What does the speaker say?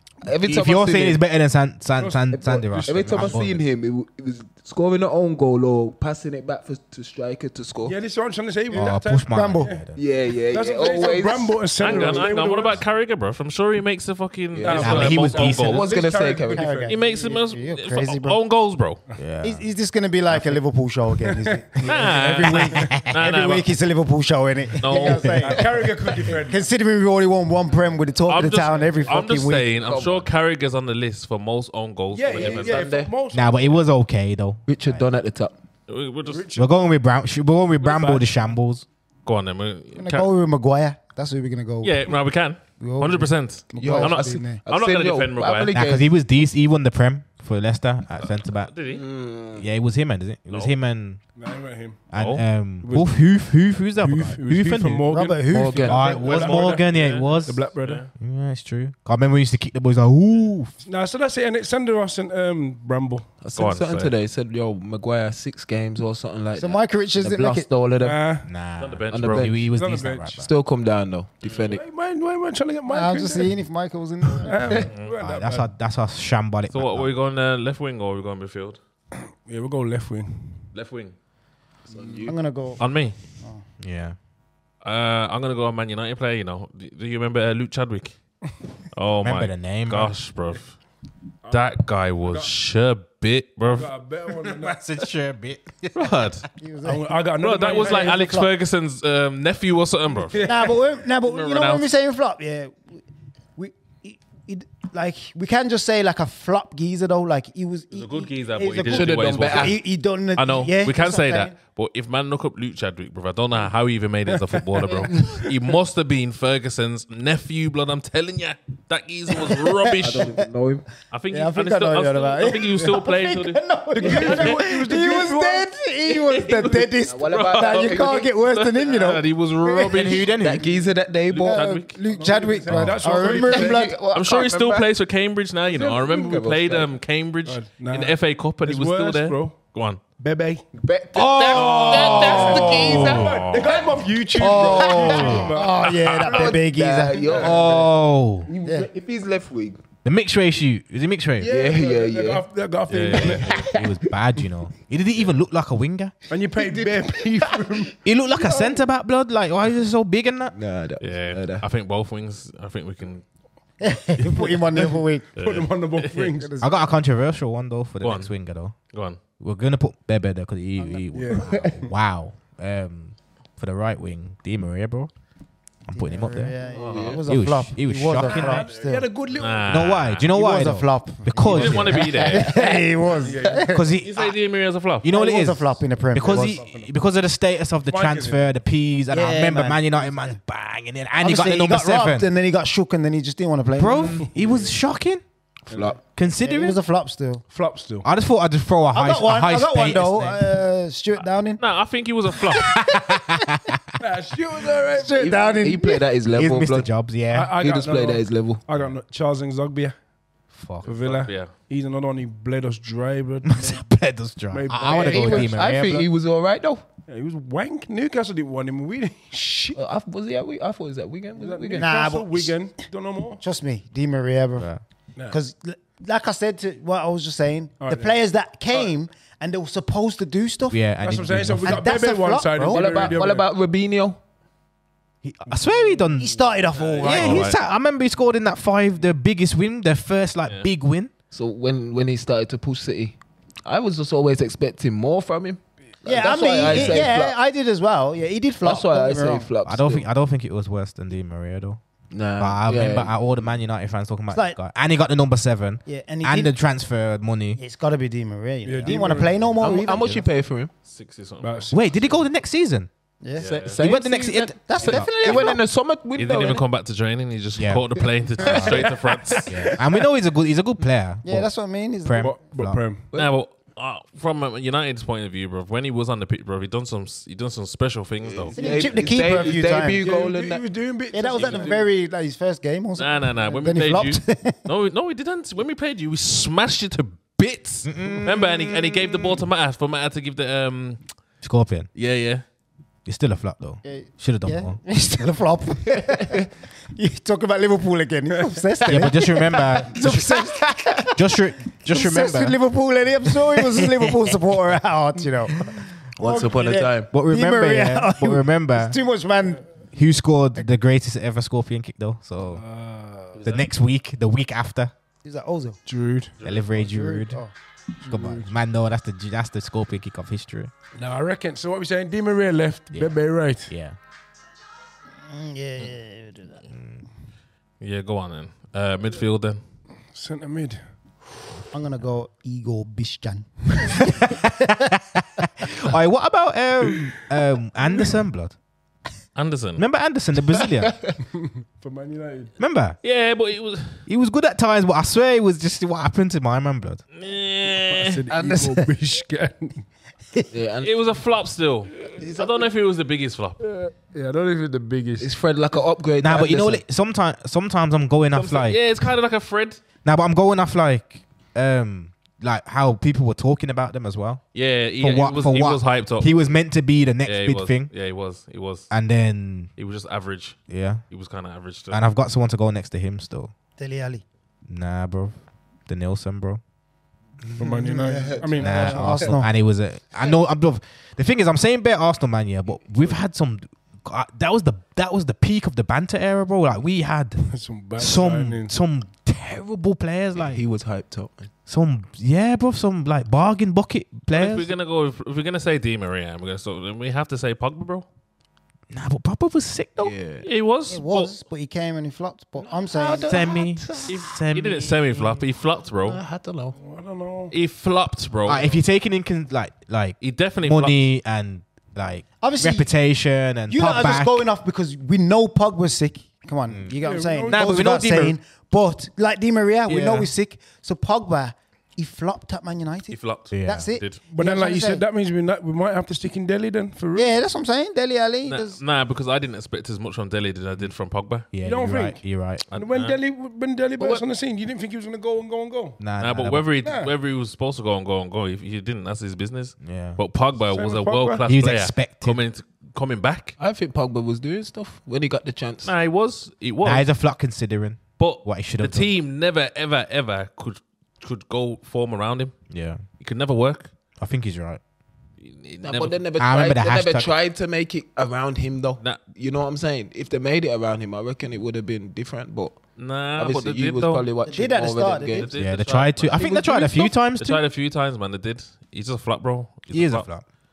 Every time if you're I've seen saying him- he's better than San, San, San, Every- Sanderas, Every time I'm I've going seen with him, it, w- it was scoring an own goal or passing it back for, to striker to score. Yeah, Yeah, this is what I'm trying to say. with it. Oh, that push time. my Bramble. Yeah, then. yeah, yeah. That's what I'm saying. Always. Bramble and Hang Senderos. on, hang on. What about Carragher, bro? I'm sure he makes the fucking. Yeah. he's Nah, got but a he was multiple decent. goal. I was gonna say, Kevin. Carragher. He makes the most You're crazy, bro. own goals, bro. Yeah. Is, is this going to be like a Liverpool show again? Is it? Nah, Every week, nah, every nah, week but it's a Liverpool show, innit? You No. know what I'm saying? Carragher could defend. Considering we already won one Prem with the talk I'm of the just- town every I'm fucking just week. saying, I'm sure Carragher's on the list for most own goals. Yeah, for yeah, Everton. yeah. Sunday. for Most Nah, but it was okay though. Richard Dunn at the top. We- We'll just We're going with Bram. We're going with Bramble bad. the shambles. go on then. we- Car- We're going to go with Maguire. That's who we're going to go with. Yeah, no, we can. all- Hundred percent. Maguire Yo, I'm not. should be in there. I'm not gonna defend Maguire. Nah, because he was decent. He won the prem for Leicester at centre back. Did he? Yeah, it was him and is it? It was No. him and Nah, it weren't him. and No. um Wolf Hoof Hoof who's that? Hoof, it was Hoof and Morgan. Robert Hoof. Morgan. All right, Where's Wes Morgan. Yeah, Yeah. it was. The black brother. Yeah, it's true. 'Cause I remember we used to kick the boys like ooh. Nah, so that's it. And it's Senderos and um, Bramble. I Go said on, something say. today. He said, yo, Maguire, six games or something like So that. Michael Richards They didn't make lost it. all of them. Nah. Nah, On the bench, On the bro. He, he was He's on the decent. bench. Right back. Still come down, though. Defend it. Why, why, why am I trying to get my? Um, Nah, I'm just seeing if Michael was in there. All right, that's our that's our shambolic. So what? Are we going uh, left wing or are we going midfield? Yeah, we'll go left wing. Left wing I'm going to go. on me. yeah, Uh, I'm gonna go on Man United player. You know, do, do you remember uh, Luke Chadwick? Oh Remember my the name, man. gosh, bruv. That guy was sherbet, bruv. Got a better one than that. Said sure bit. Bruv. I got another. Bro, that Man was like United. Alex Ferguson's um, nephew or something, bruv. nah, but we're, nah, but Remember you know when Ronaldo? we're saying flop, yeah, we, it, it, like we can't just say like a flop geezer though. Like he was, he, a good he- geezer, he's but he a didn't good- do what he was Should've done supposed to. He, he done. the- I know Yeah, we can that's say what I'm that, but if man look up Luke Chadwick, bro, I don't know how he even made it as a footballer, bro. he must have been Ferguson's nephew, blood. I'm telling you, that geezer was rubbish. I, don't even know him. think, Yeah, he, I think and I know still- what you're still- about. I think he was still playing. till the- saying. He was dead. He was the deadest. What about- Nah, you can't get worse than him, you know. And he was rubbish. who then? That geezer that day, Luke boy. Chadwick. Luke Chadwick, bro. That's I what- remember him, blood. I'm sure he still plays for Cambridge now. You know, I remember we played um, Cambridge nah. in the FA Cup, and he It's was still worse, there. bro. Go on. Bebe. that's the geezer. They got him off YouTube, bro. Oh yeah, that big Nah, geezer. yo, Oh, he- If he's left wing, the mixed race shoot. Is it mixed race? yeah, yeah, They got yeah. off- They got off Yeah, the Yeah, He was bad, you know. He didn't even look like a winger. And you paid Bebe for him. He looked like a centre back, blood. Like, why is he so big and that? Nah, that was- nah, Yeah, that- I think both wings. I think we can. You put him on the other wing. Put him on the both rings. I got a controversial one though for the Go next on. winger though. Go on. We're gonna put Bebe there because he, he wow. Um, for the right wing, Di Maria, bro. I'm putting him up there. Yeah, yeah, yeah. It was He a was- flop. he was a shocking, flop man. still. He had a good little. Nah. No, why? Do you know He why? was a though? flop. He Because didn't want to be there. Hey, he was. because he, You say Diemir as a flop. you know what he it was is a flop in the Premier. because He was. he because of the status of the Why is it? transfer, the P's, and I Yeah, remember man. Man, United man bang and then and Obviously, he got the number robbed seven, and then he got shook and then he just didn't want to play. bro. He was shocking flop. He considering. was a flop still. Flop still. I just thought I'd just throw a I high, got one. a high I got one status though. name. Uh, Stuart Downing. No, I think he was a flop. Nah, she was all right. Stuart Downing. He played at his He's level. Mr. blood. Jobs, yeah. I, I He got just played another at his level. one. I got no- Charles Nzogbia Fuck. for Villa. yeah. He's another one. He bled us dry, bro. Bed us dry. Maybe- I, want to He go with was- Di Maria. I think bro. he was all right though. Yeah, he was wank. Newcastle didn't want him. We didn't. Shit. Uh, I, was he at? Wi- I thought he was at Wigan. Was that Wigan? Nah, Newcastle, but- Wigan. Don't know more. Trust me, Di Maria, bro. Nah. Because, like I said to what I was just saying, All right, the then. players that came and they were supposed to do stuff. Yeah, That's and what I'm he- saying. So we And got that's Bebe a one flop, side. bro. and What Diemir about the what other. about Robinho? he- I swear he done. He started off all right. yeah, he Alright. sat. I remember he scored in that five, the biggest win, their first like big win. So when when he started to push City, I was just always expecting more from him. Like, Yeah, I that's mean, why I he- say yeah, flop. I did as well. Yeah, he did flop. That's why don't I get me say wrong. flop. I don't still. think I don't think it was worse than Di Maria though. Nah, But I yeah, remember yeah. all the Man United fans talking about It's like- this guy, and he got the number seven, Yeah, and he and the did, transfer money. it's got to be Di Maria. You know? Yeah, he Di didn't want to Maria. play no more. How, mu- either. how much you pay for him? Six or something. About Wait, did he go the next season? Yeah. Sa- He same went the next. season. it- That's definitely He a went flop. in the summer window. He didn't even innit? come back to training. He just Yeah. caught the plane to straight to France. and we know he's a good. He's a good player. Yeah, that's what I mean. He's Prem. But, but Flop. Prem. Now, but, uh, from uh, United's point of view, bro, when he was on the pitch, bro, he done some he done some special things though. Didn't he chip the keeper a his few debut times? Yeah, goal he, and he was that. doing bits. Yeah, that was at the very like his first game. Also. Nah, nah, nah. When we Then he played you, no, no, we didn't. When we played you, we smashed you to bits. Remember, and he, and he gave the ball to Matt for Matt to give the um, Scorpion. yeah, yeah. He's still a flop though. Yeah. Should have done Yeah, more. he's still a flop. you talk about Liverpool again. He's obsessed. Yeah, Yeah, but just remember, he's obsessed, just re- just obsessed with remember. Liverpool. And I'm sure he was a Liverpool supporter at heart. You know, Once upon a Yeah. time. But remember, Maria. yeah, but remember, too much man. who scored the greatest ever scorpion kick though? So Uh, the next week, the week after, He's like Ozil. Drude. Olivier Giroud. Oh. Come on, man. No, that's the that's the scorpion kick of history. No, I reckon. So what we saying? Di Maria left, Yeah. Bebe right. Yeah. Mm, Yeah, yeah, yeah, we'll do that. Yeah, go on then. Uh, midfield then. Centre mid. I'm gonna go Igor Bishjan. All right. What about um um Anderson blood? Anderson. Remember Anderson, the Brazilian. For Man United. Remember Yeah, but it was. he was good at times, but I swear it was just what happened to my man blood. I said Anderson. Igor Bishkan. Yeah, and It was a flop still. I don't know if it was the biggest flop. yeah, I don't even the biggest. it's Fred like an upgrade. Nah, to but you know Anderson. what? Sometimes sometimes I'm going off like yeah, it's kind of like a Fred. now, but I'm going off like um like how people were talking about them as well. Yeah, he, For he what? was, for he what? was hyped up. He was meant to be the next yeah, he big was. thing, Yeah, he was. He was. and then He was just average. yeah, He was kind of average still. and I've got someone to go next to him still. Deli Ali. Nah, bro, the Nielsen, bro. For Man United. I mean, Nah, Arsenal. Arsenal. Arsenal. And he was a. I know. I'm, the thing is, I'm saying better Arsenal man, yeah, but we've had some uh, that was the that was the peak of the banter era, bro. Like we had Some bad some signings. some terrible players, like he was hyped up. man. some yeah, bro, some like bargain bucket If we're players. gonna go, if we're gonna say Di Maria, and we're gonna so then we have to say Pogba, bro. Nah, but Papa was sick though. Yeah. He was. It was, but he came and he flopped. But I'm saying Semi, but semi. He didn't semi flop. He flopped, I bro. had to know. I don't know. He flopped, bro. Like, Uh. Ah, if you're taking in con- like like he definitely money and like Obviously, reputation and you pop lot are just back. going off because we know Pog was sick. Come on, Mm. you get what I'm Yeah, we know- saying. Nah, Goes but we know without Di Mar- saying, but like Di Maria, we know Yeah. he's sick. So Pogba, he flopped at Man United. He flopped. Yeah. That's it. Did. But know then, what like I'm you saying? said, that means we, not, we might have to stick in Delhi then for real. yeah, that's what I'm saying. Deli Ali. Nah, does- nah, because I didn't expect as much from Delhi than I did from Pogba. Yeah, You you don't are think? right. You're right. I- And when nah. Delhi, when Delhi burst what- on the scene, you didn't think he was gonna go and go and go. Nah, Nah, nah, but that- whether he Nah. whether he was supposed to go and go and go, if he didn't, that's his business. Yeah. But Pogba Same was with a Pogba. world class He was player. expected. coming to, coming back. I think Pogba was doing stuff when he got the chance. Nah, he was. He was. nah, he's a flop considering. but what he should the have done. team never, ever, ever could could go form around him. Yeah, It could never work. I think he's right. It- it Nah, never- but they never, I tried, remember the they never hashtag. tried to make it around him though. Nah. You know what I'm saying? If they made it around him, I reckon it would have been different. But nah, but obviously, they you did was though. probably watching did at the more start, of them they did. games. They yeah, did, they tried to. I man. think they tried a few times They too. tried a few times, man. They did. He's just a flop, bro. He's He is a a flop. flop.